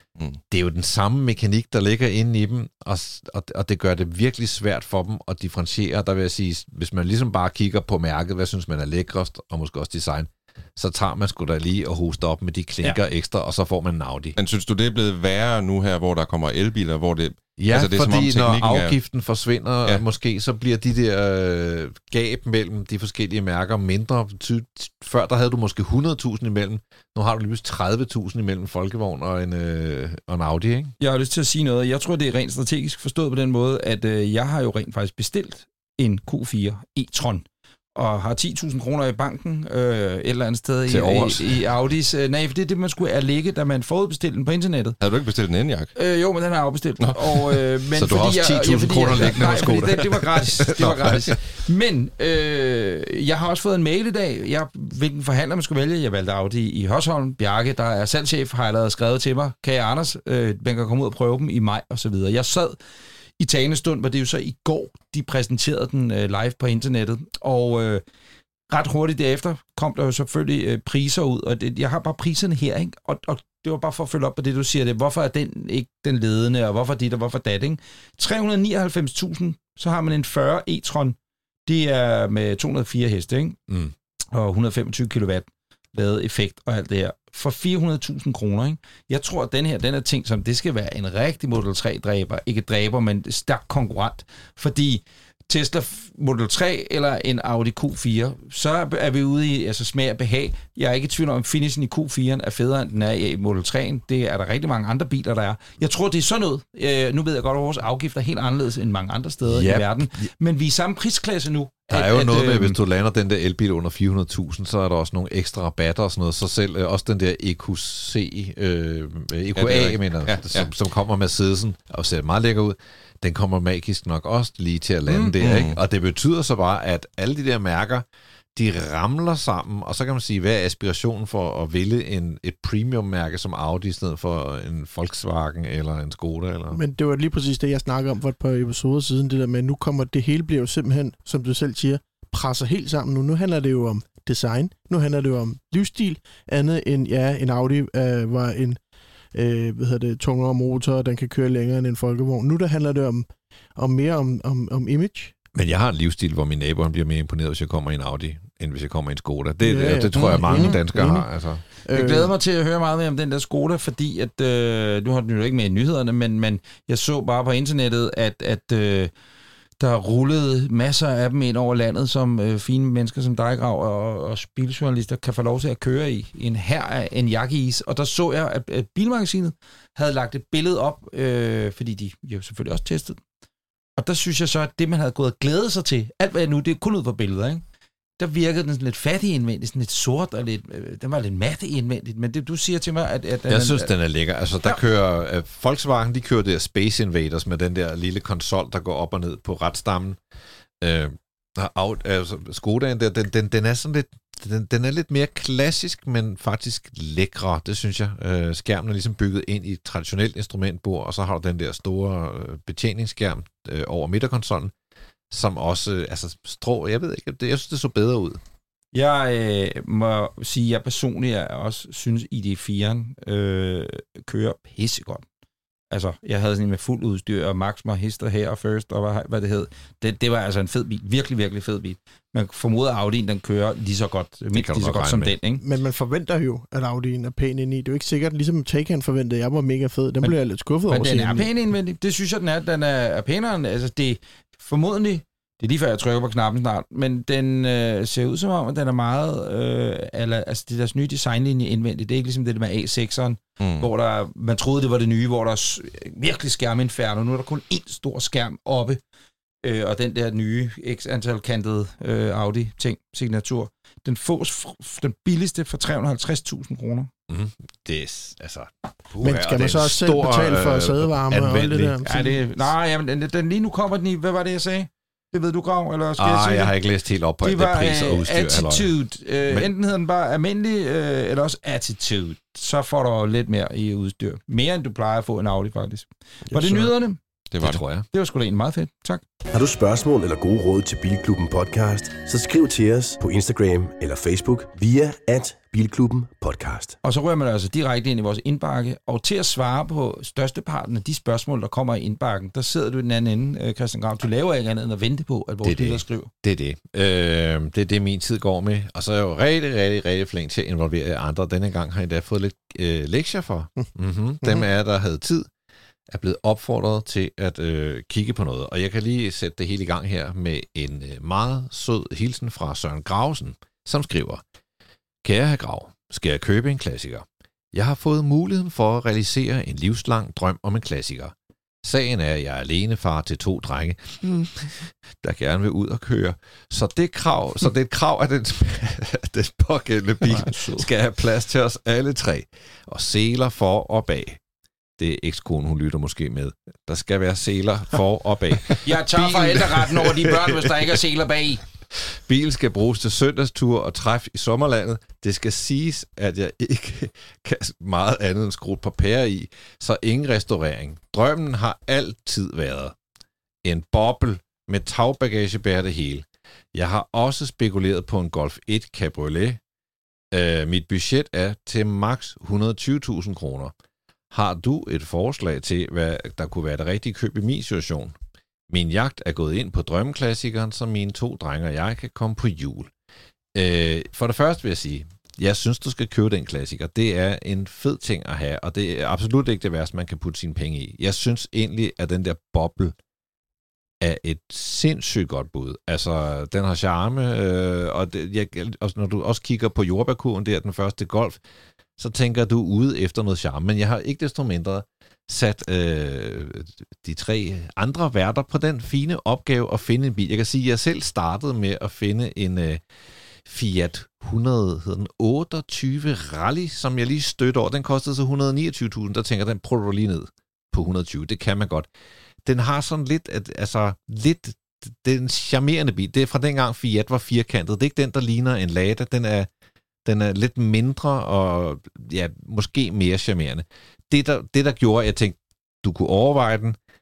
Mm. det er jo den samme mekanik, der ligger inde i dem, og, og, og det gør det virkelig svært for dem at differentiere. Der vil jeg sige, hvis man ligesom bare kigger på mærket, hvad synes man er lækrest, og måske også design, så tager man sgu da lige og hoster op med de klinker ja. ekstra, og så får man en Audi. Men synes du, det er blevet værre nu her, hvor der kommer elbiler, hvor det... Ja, Altså, det er som fordi om når teknikken er- afgiften forsvinder, Ja. måske, så bliver de der øh, gab mellem de forskellige mærker mindre. Ty- Før der havde du måske 100.000 imellem. Nu har du lige pludselig 30.000 imellem folkevogn og en, øh, og en Audi, ikke? Jeg har lyst til at sige noget. Jeg tror, det er rent strategisk forstået på den måde, at øh, jeg har jo rent faktisk bestilt en Q4 e-tron. Og har 10.000 kroner i banken øh, et eller andet sted i, i, i Audis. Øh, nej, for det er det, man skulle erlægge, da man forudbestilte den på internettet. Havde du ikke bestilt en indjakke? Øh, jo, men den er afbestilt. Og, øh, men Så du har også jeg- 10.000 ja, fordi kroner jeg- liggende nej, hos Skoda. Det, det var gratis. Det var gratis. Men øh, jeg har også fået en mail i dag. Jeg, hvilken forhandler man skulle vælge. Jeg valgte Audi i Hørsholm. Bjarke, der er salgschef, har allerede skrevet til mig. Kære Anders, øh, man kan komme ud og prøve dem i maj og så videre. Jeg sad i talende stund, var det jo så i går, de præsenterede den øh, live på internettet. Og øh, ret hurtigt derefter kom der jo selvfølgelig øh, priser ud, og det, jeg har bare priserne her, ikke? Og, og det var bare for at følge op på det, du siger. Det. Hvorfor er den ikke den ledende, og hvorfor dit, og hvorfor dat, ikke? 399.000, så har man en 40 e-tron. Det er med 204 heste, ikke? Mm. og 125 kW lavet effekt og alt det her, for 400.000 kroner. Ikke? Jeg tror, at den her, den er ting, som det skal være en rigtig Model 3-dræber. Ikke dræber, men stærk konkurrent. Fordi Tesla Model 3 eller en Audi Q4, så er vi ude i altså smag og behag. Jeg er ikke i tvivl om, at finishen i Q4'en er federe, end den er i Model 3'en. Det er der rigtig mange andre biler, der er. Jeg tror, det er sådan noget. Øh, nu ved jeg godt, at vores afgifter er helt anderledes end mange andre steder Ja. i verden. Men vi er i samme prisklasse nu. Der er At- jo at, noget med, øh, hvis du lander den der elbil under 400.000, så er der også nogle ekstra rabatter og sådan noget. Så selv øh, også den der EQC, øh, EQA, Ja, rigtigt. mener, Ja, ja, ja. som, som kommer med Mercedesen og ser meget lækker ud, den kommer magisk nok også lige til at lande Mm. mm. der. Mm. Ikke? Og det betyder så bare, at alle de der mærker, de ramler sammen, og så kan man sige, hvad er aspirationen for at vælge en, et premium-mærke som Audi, i stedet for en Volkswagen eller en Skoda? Eller? Men det var lige præcis det, jeg snakkede om for et par episoder siden, det der med, at nu kommer det hele bliver jo simpelthen, som du selv siger, presser helt sammen nu. Nu handler det jo om design, nu handler det jo om livsstil, andet end, ja, en Audi øh, var en øh, hvad hedder det, tungere motor, og den kan køre længere end en folkevogn. Nu der handler det om, om mere om, om, om image. Men jeg har en livsstil, hvor min nabo han bliver mere imponeret, hvis jeg kommer i en Audi, end hvis jeg kommer i en Skoda. Det, Ja, det, det tror jeg, Mm, mange enig, danskere enig. har. Altså. Jeg glæder mig til at høre meget mere om den der Skoda, fordi at, øh, nu har den jo ikke med i nyhederne, men, men jeg så bare på internettet, at, at øh, der rullede masser af dem ind over landet, som øh, fine mennesker som dig, Grav, og, og biljournalister kan få lov til at køre i. En her af en jakkeis. Og der så jeg, at, at Bilmagasinet havde lagt et billede op, øh, fordi de jo selvfølgelig også testede. Og der synes jeg så, at det, man havde gået og glædet sig til, alt hvad jeg nu, det er kun ud fra billeder, ikke? Der virkede den sådan lidt fattig indvendigt, sådan lidt sort, og lidt, øh, den var lidt matte indvendigt, men det, du siger til mig, at... at Jeg synes, den er lækker. Altså, der Ja. kører... Uh, Volkswagen, de kører der Space Invaders med den der lille konsol, der går op og ned på retstammen. Uh, altså, Skodaen der, den, den, den er sådan lidt... Den, den er lidt mere klassisk, men faktisk lækre, det synes jeg. Uh, skærmen er ligesom bygget ind i et traditionelt instrumentbord, og så har du den der store uh, betjeningsskærm uh, over midterkonsollen, som også, uh, altså strå, jeg ved ikke, det, jeg synes, det så bedre ud. Jeg øh, må sige, at jeg personligt er også synes, ID4'eren øh, kører pissegodt. Altså, jeg havde sådan en med fuld udstyr, og Max mig hister her og first, og hvad, hvad det hed. Det, det var altså en fed bil. Virkelig, virkelig fed bil. Man formoder, at Audi'en, den kører lige så godt, mindst lige så godt som med. den, ikke? Men man forventer jo, at Audi'en er pæn ind i. Det er jo ikke sikkert, ligesom Taycan forventede, jeg var mega fed. Den Men- blev jeg lidt skuffet Men over. den er pæn indvendigt. Det synes jeg, den er. Den er, er pænere. Altså, det formodentlig... Det er lige før, jeg trykker på knappen snart. Men den øh, ser ud som om, at den er meget... Øh, eller, altså, det er deres nye designlinje indvendigt. Det er ikke ligesom det der med A6'eren, Mm. hvor der, man troede, det var det nye, hvor der er virkelig skærminferno. Nu er der kun én stor skærm oppe. Øh, og den der nye x antal kantede øh, Audi-ting, signatur, den fås f- den billigste for 350.000 kroner. Mm. Det er, altså... Men skal man så også selv betale for sædevarme og alt det der? Ja, det, nej, jamen, den, den, lige nu kommer den i, hvad var det, jeg sagde? Det ved du, Grav, eller skal jeg Ah, sige jeg det? har ikke læst helt op på det det var pris og uh, udstyr. Attitude. Men- enten hedder den bare almindelig, uh, eller også Attitude. Så får du lidt mere i udstyr. Mere end du plejer at få en Audi, faktisk. Var det nyderne? Det var Det det. tror jeg. Det var sgu da egentlig meget fedt. Tak. Har du spørgsmål eller gode råd til Bilklubben podcast, så skriv til os på Instagram eller Facebook via at Bilklubben podcast. Og så rører man altså direkte ind i vores indbakke, og til at svare på størsteparten af de spørgsmål, der kommer i indbakken, der sidder du i den anden ende, øh, Christian Grav. Du laver ikke andet end at vente på, at vores Det er det. lyttere skriver. Det er det. Øh, det er det, min tid går med. Og så er jeg jo rigtig, rigtig, rigtig flink til at involvere andre. Denne gang har jeg endda fået lidt øh, lektier for. Mm-hmm. Dem af jer, der havde tid, er blevet opfordret til at øh, kigge på noget. Og jeg kan lige sætte det hele i gang her med en øh, meget sød hilsen fra Søren Gravesen, som skriver, Kære herr Grav, skal jeg købe en klassiker? Jeg har fået muligheden for at realisere en livslang drøm om en klassiker. Sagen er, at jeg er alene far til to drenge, Mm. der gerne vil ud og køre. Så det, krav, så det er et krav, at den, den pågældende bil skal have plads til os alle tre. Og seler for og bag. Det ekskonen, hun lytter måske med. Der skal være seler for og bag. Jeg tager forældreretten over de børn, hvis der ikke er seler bag. Bilen skal bruges til søndagstur og træf i sommerlandet. Det skal siges, at jeg ikke kan meget andet end skrue et par pærer i, så ingen restaurering. Drømmen har altid været en boble med tagbagage bærer det hele. Jeg har også spekuleret på en Golf 1 Cabriolet. Uh, mit budget er til maks 120.000 kroner. Har du et forslag til, hvad der kunne være det rigtige køb i min situation? Min jagt er gået ind på drømmeklassikeren, så mine to drenge og jeg kan komme på jul. Øh, for det første vil jeg sige, jeg synes, du skal købe den klassiker. Det er en fed ting at have, og det er absolut ikke det værste, man kan putte sine penge i. Jeg synes egentlig, at den der boble er et sindssygt godt bud. Altså, den har charme, øh, og, det, jeg, og når du også kigger på jordbærkuren, der, den første golf, så tænker du ude efter noget charme. Men jeg har ikke desto mindre sat øh, de tre andre værter på den fine opgave at finde en bil. Jeg kan sige, at jeg selv startede med at finde en øh, Fiat 100, hedder den 28 Rally, som jeg lige stødte over. Den kostede så 129.000. Der tænker den prøver du lige ned på 120. Det kan man godt. Den har sådan lidt, at, altså lidt, den charmerende bil. Det er fra dengang Fiat var firkantet. Det er ikke den, der ligner en Lada. Den er, den er lidt mindre og ja, måske mere charmerende. Det der, det, der gjorde, at jeg tænkte, du kunne overveje den,